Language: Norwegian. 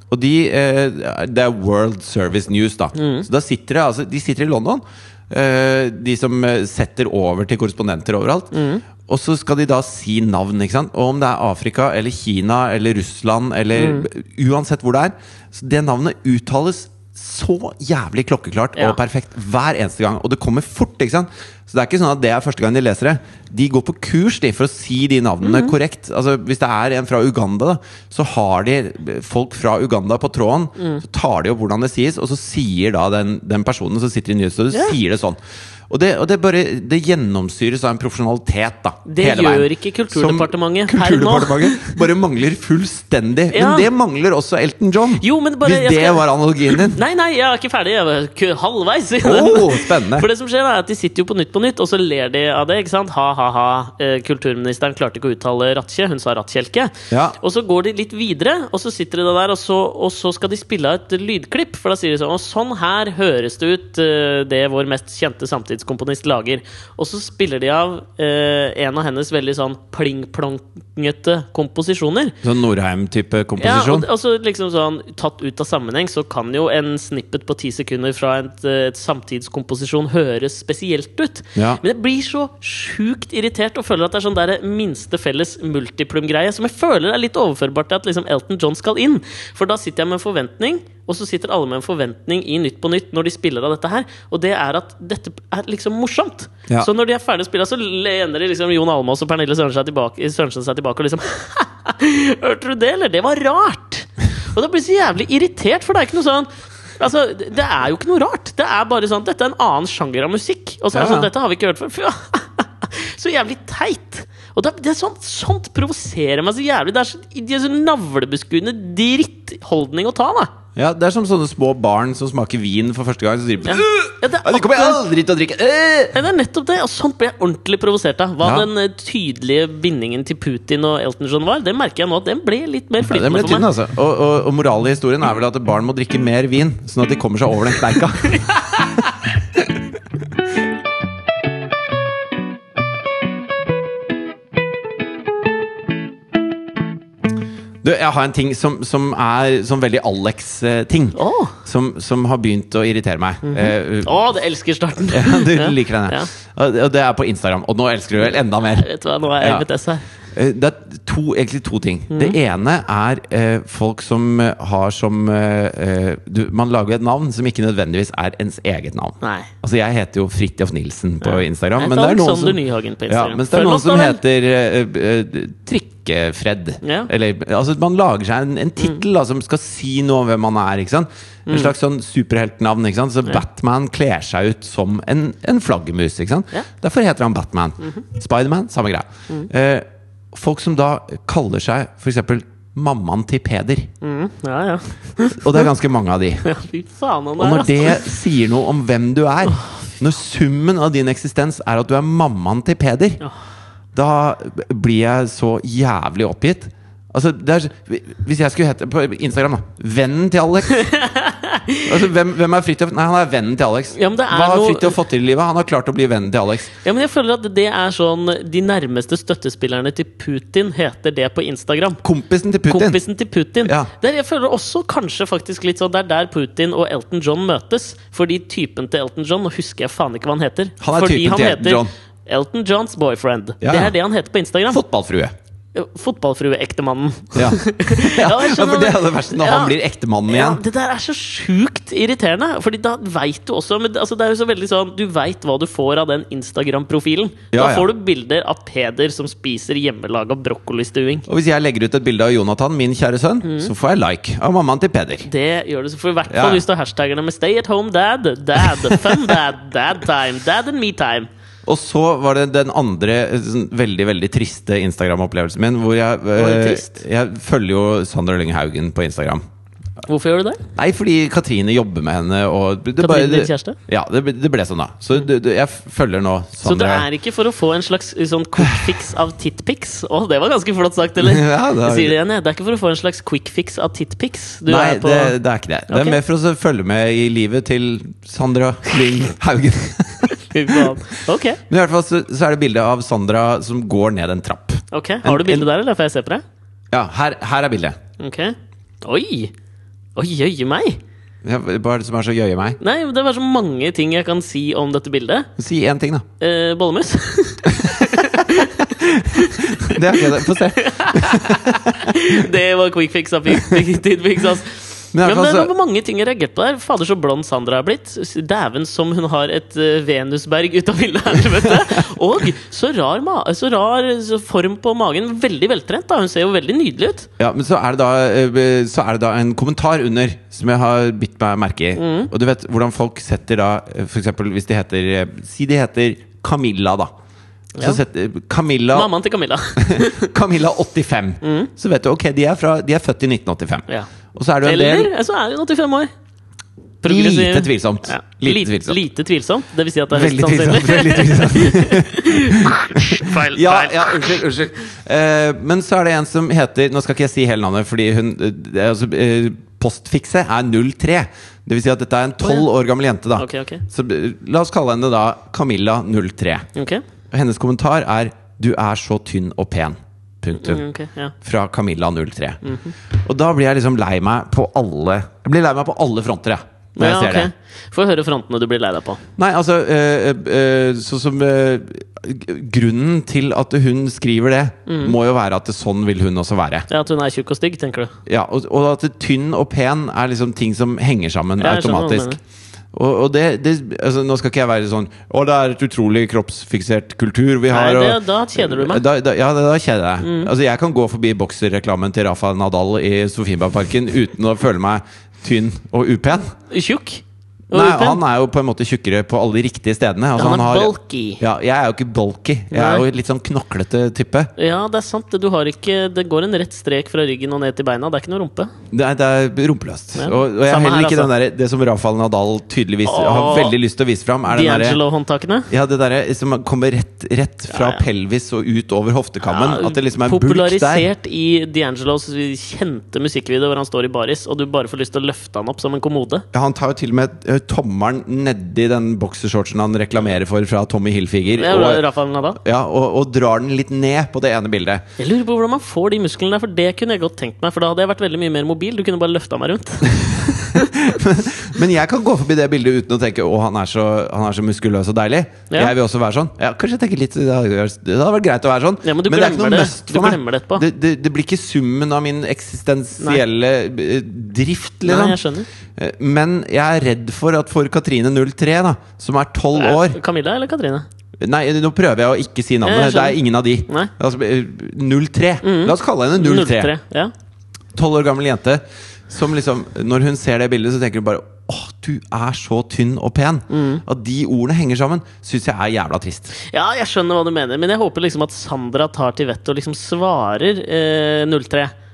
Og de, eh, det er World Service News, da. Mm. Så da sitter det, altså, de sitter i London, eh, de som eh, setter over til korrespondenter overalt. Mm. Og så skal de da si navn, ikke sant? og om det er Afrika eller Kina eller Russland eller Mm. Uansett hvor det er. Så det navnet uttales så jævlig klokkeklart Ja. og perfekt hver eneste gang. Og det kommer fort, ikke sant? Så det er ikke sånn at det er første gang de leser det. De går på kurs de, for å si de navnene Mhm. korrekt. Altså Hvis det er en fra Uganda, da, så har de folk fra Uganda på tråden. Mm. Så tar de opp hvordan det sies, og så sier da den, den personen som sitter i nyhetsstudio, Ja. sier det sånn. Og det, og det bare Det gjennomsyres av en profesjonalitet, da. Det hele gjør veien. ikke Som Kulturdepartementet per nå. Kulturdepartementet bare mangler fullstendig. Ja. Men det mangler også Elton John. Jo, men bare- jeg Hvis det skal- var analogien din. Nei, nei, jeg er ikke ferdig. Jeg var ku- halvveis. i den. Åh, spennende. For det som skjer er at De sitter jo på Nytt på Nytt, og så ler de av det. ikke sant? Ha, ha, ha. Eh, Kulturministeren klarte ikke å uttale rattkje, hun sa rattkjelke. Ja. Og så går de litt videre, og så sitter de da der, og så, og så skal de spille av et lydklipp. For da sier de sånn Og sånn her høres det ut, eh, det vår mest kjente samtidskomponist lager. Og så spiller de av eh, en av hennes veldig sånn pling-plongete komposisjoner. Sånn Norheim-type Ja, og, komposisjon? og så liksom sånn Tatt ut av sammenheng så kan jo en snippet på ti sekunder fra et, eh, et samtidskomposisjon høres spesielt ut. Ja. Men jeg blir så sjukt irritert og føler at det er sånn der minste felles multiplum-greie som jeg føler er litt overførbart til at liksom Elton John skal inn. For da sitter jeg med en forventning, og så sitter alle med en forventning i Nytt på Nytt når de spiller av dette her, og det er at dette er liksom morsomt. Ja. Så når de er ferdig å spille, så lener de liksom Jon Almaas og Pernille Sørensen seg tilbake, Sørensen seg tilbake og liksom Hørte du det, eller? Det var rart! Og da blir jeg så jævlig irritert, for det er ikke noe sånn Altså, det det er jo ikke noe rart. Det er bare sånn Dette er en annen sjanger av musikk. Og så er det Ja, ja. sånn Dette har vi ikke hørt før. Fy, Så jævlig teit! Og det, det er sånt, sånt provoserer meg så jævlig. Det er så, det er så navlebeskuende drittholdning å ta, da. Ja, Det er som sånne små barn som smaker vin for første gang. Så sier de, Ja. «Øh, Ja, det, ja, er det kommer jeg akkurat- aldri til å drikke! Øh!» Ja, det er nettopp det, og sånt ble jeg ordentlig provosert av. Hva Ja. den eh, tydelige bindingen til Putin og Elton John var, det merker jeg nå at den ble litt mer Ja, den flytende ble for tynn, meg. altså. Og, og, og moralen i historien er vel at barn må drikke mer vin, sånn at de kommer seg over den kneika. Du, jeg har en ting som, som er sånn veldig Alex-ting. Å, Som, som har begynt å irritere meg. Eh, Å, det elsker starten! Ja, du liker den, ja. Ja. Og og det er på Instagram. Og nå elsker du vel enda mer. Vet du hva, nå er jeg Ja. LVTS her. Eh, Det er to, egentlig to ting. Det Mm. ene er eh, folk som eh, har som eh, eh, du, Man lager et navn som ikke nødvendigvis er ens eget navn. Nei. Altså Jeg heter jo Fridtjof Nilsen på Instagram. Jeg Men heter det er noen Alexander som, Nyhagen på ja, Instagram. mens det er Følg noen oss som da vel. heter eh, eh, Trikke-Fred. Ja. Mm. Eller altså Man lager seg en, en tittel da, som skal si noe om hvem man er. Ikke sant? En slags sånn superheltnavn. Ikke sant? Så Batman kler seg ut som en, en flaggermus. Ikke sant? Ja. Mhm. Mm. Derfor heter han Batman. Spiderman, samme greia. Eh, folk som da kaller seg f.eks. mammaen til Peder. Mm, ja, ja. Og det er ganske mange av de. ja. Fy faen, han Og er altså. når det sier noe om hvem du er, når summen av din eksistens er at du er mammaen til Peder, da blir jeg så jævlig oppgitt. Altså, det er, så- hvis jeg skulle hete på Instagram, da Vennen til Alex. altså, hvem, hvem er Fridtjof? Nei, han er vennen til Alex. Ja, men det er Hva har noe- Fridtjof fått til i livet? Han har klart å bli vennen til Alex. Ja, men jeg føler at det er sånn De nærmeste støttespillerne til Putin heter det på Instagram. Kompisen til Putin. Kompisen til Putin. Ja. Der jeg føler også kanskje faktisk litt sånn Det er der Putin og Elton John møtes. Fordi typen til Elton John Nå husker jeg faen ikke hva han heter. Han er fordi typen til Elton John. Elton Johns boyfriend. Ja, Det ja. er det han heter på Instagram. Fotballfrue. Fotballfrueektemannen. Ja. ja, Ja, jeg skjønner for det det. er det verste når Ja. han blir ektemannen Ja, igjen. det der er så sjukt irriterende. Fordi da veit du også men, altså, Det er jo så veldig sånn Du veit hva du får av den Instagram-profilen. Ja, da ja. får du bilder av Peder som spiser hjemmelaga brokkolistuing. Og hvis jeg legger ut et bilde av Jonathan, min kjære sønn, Mm. så får jeg like av mammaen til Peder. Det gjør det så for i hvert Ja. fall hvis du har hashtagene med 'stay at home dad', 'dad', 'fun dad', 'dad time', 'dad and me time'. Og så var det den andre eh, sånn, veldig veldig triste Instagram-opplevelsen min. Hvor jeg, det eh, trist? jeg følger jo Sander Lynghaugen på Instagram. Hvorfor gjør du det? Nei, fordi Katrine jobber med henne. Og det Katrine, din kjæreste? Ja, det, ble- det ble sånn, da. Så du, du, jeg følger nå Så det Sander. er ikke for å få en slags eh, sånn quick fix av titpics? Å, det var ganske flott sagt, eller? Ja, det er- Jeg sier det igjen, jeg. Det er ikke for å få en slags quick fix av titpics? Du Nei, er på det, det er ikke det. Det Ok. er mer for å følge med i livet til Sandra Lyng Haugen. Fy faen. Ok. Men i hvert fall så, så er det bilde av Sandra som går ned en trapp. ok. Har du En- en- bildet der, eller får jeg se på det? Ja, her, her er bildet. Ok. Oi! Oi, jøye meg! Ja, hva er det som er så gøye meg? Nei, det var så mange ting jeg kan si om dette bildet. Si én ting, da. Eh, bollemus. Det er ikke det. Få se. det var quick fix av fi- fi- titpics, ass. Men i Men hvert det fall er så, mange ting jeg reagerte på der. Fader, så blond Sandra er blitt. Dæven som hun har et eh, venusberg ut av bildet her, vet du. Og så rar, ma så rar så form på magen. Veldig veltrent, da. Hun ser jo veldig nydelig ut. ja, men så er, det da, eh, så er det da en kommentar under som jeg har bitt meg merke i. Mm. Og du vet hvordan folk setter da eh, For eksempel hvis de heter eh, Si de heter Camilla, da. Ja. Så setter eh, Camilla Mammaen til Camilla. Camilla 85. Så vet du, ok, de er, fra, de er født i 1985. Mm. Ja. Og så er det jo en del Eller eh, så er hun 85 år. Progressiv. Lite tvilsomt. Ja. Lite Lite, tvilsomt. lite tvilsomt. Det vil si at det er høyst Veldig tvilsomt. sånn sannsynlig. Veldig tvilsomt. Feil. Ja, feil. ja, unnskyld. unnskyld Eh, Men så er det en som heter Nå skal ikke jeg si hele navnet, fordi hun eh, det er altså, eh, Postfikse er 03. Det vil si at dette er en 12 år gammel jente, da. Ok, ok. Så eh, la oss kalle henne da Camilla 03. Ok. Og hennes kommentar er 'Du er så tynn og pen'. Punktum. Mm, ok, ja. fra Camilla 03. Mhm. Og da blir jeg liksom lei meg på alle Jeg blir lei meg på alle fronter, jeg. Når ja, jeg ser ok. det. Få høre frontene du blir lei deg på. Nei, altså øh, øh, Sånn som øh, g- Grunnen til at hun skriver det, Mm. må jo være at det, sånn vil hun også være. Ja, At hun er tjukk og stygg, tenker du. Ja, og, og at det, tynn og pen er liksom ting som henger sammen Ja, jeg skjønner hva du automatisk. mener. Og, og det, det altså, Nå skal ikke jeg være sånn Å, det er et utrolig kroppsfiksert kultur vi har. Nei, det, og, Da kjeder du meg. Mm. Da, da, ja, da, da kjeder jeg. Altså, jeg kan gå forbi bokserreklamen til Rafa Nadal i Sofienbergparken uten å føle meg tynn og upen. Tjukk? Og Nei, upen? han er jo på en måte tjukkere på alle de riktige stedene. Altså, Han er har- bulky. Ja, jeg er jo ikke bulky. Jeg Nei. er jo litt sånn knoklete type. Ja, det er sant. Du har ikke, det går en rett strek fra ryggen og ned til beina. Det er ikke noe rumpe. Det er, det er rumpeløst. Ja. Og, og jeg er Samme heller her, altså. ikke den der, det som Rafael Nadal tydeligvis har Åh. veldig lyst til å vise fram. Er den derre- D'Angelo-håndtakene. ja, det derre som kommer rett, rett fra Ja, ja. pelvis og ut over hoftekammen. Ja, at det liksom er en bulk der. popularisert i D'Angelos kjente musikkvideo hvor han står i baris, og du bare får lyst til å løfte han opp som en kommode. Ja, Han tar jo til og med eh, tommelen nedi den boksershortsen han reklamerer for fra Tommy Hilfiger, Det er bra, og, Rafael Nadal. ja, og, og drar den litt ned på det ene bildet. Jeg lurer på hvordan man får de musklene der, for det kunne jeg godt tenkt meg. For da hadde jeg vært veldig mye mer mobil. Du kunne bare løfta meg rundt. Men jeg kan gå forbi det bildet uten å tenke 'Å, han er så, han er så muskuløs og deilig'. Ja. Jeg vil også være sånn. Ja, kanskje jeg tenker litt Det hadde vært- det hadde vært greit å være sånn, Ja, men du det er ikke glemmer noe det. must Du for glemmer det etterpå. meg. Det, det, det blir ikke summen av min eksistensielle eh, drift, Nei, liksom. jeg skjønner. Eh, Men jeg er redd for at for Katrine 03, da, som er tolv år Camilla eller Katrine? Nei, nå prøver jeg å ikke si Ja, jeg navnet. Det skjønner. er ingen av de. Nei. Mm. Altså, eh, 03. La oss kalle henne 03. 03, Ja. Tolv år gammel jente som liksom Når hun ser det bildet, så tenker hun bare Åh, du er så tynn og pen. Mm. At de ordene henger sammen, syns jeg er jævla trist. Ja, jeg skjønner hva du mener, men jeg håper liksom at Sandra tar til vettet og liksom svarer eh, 03.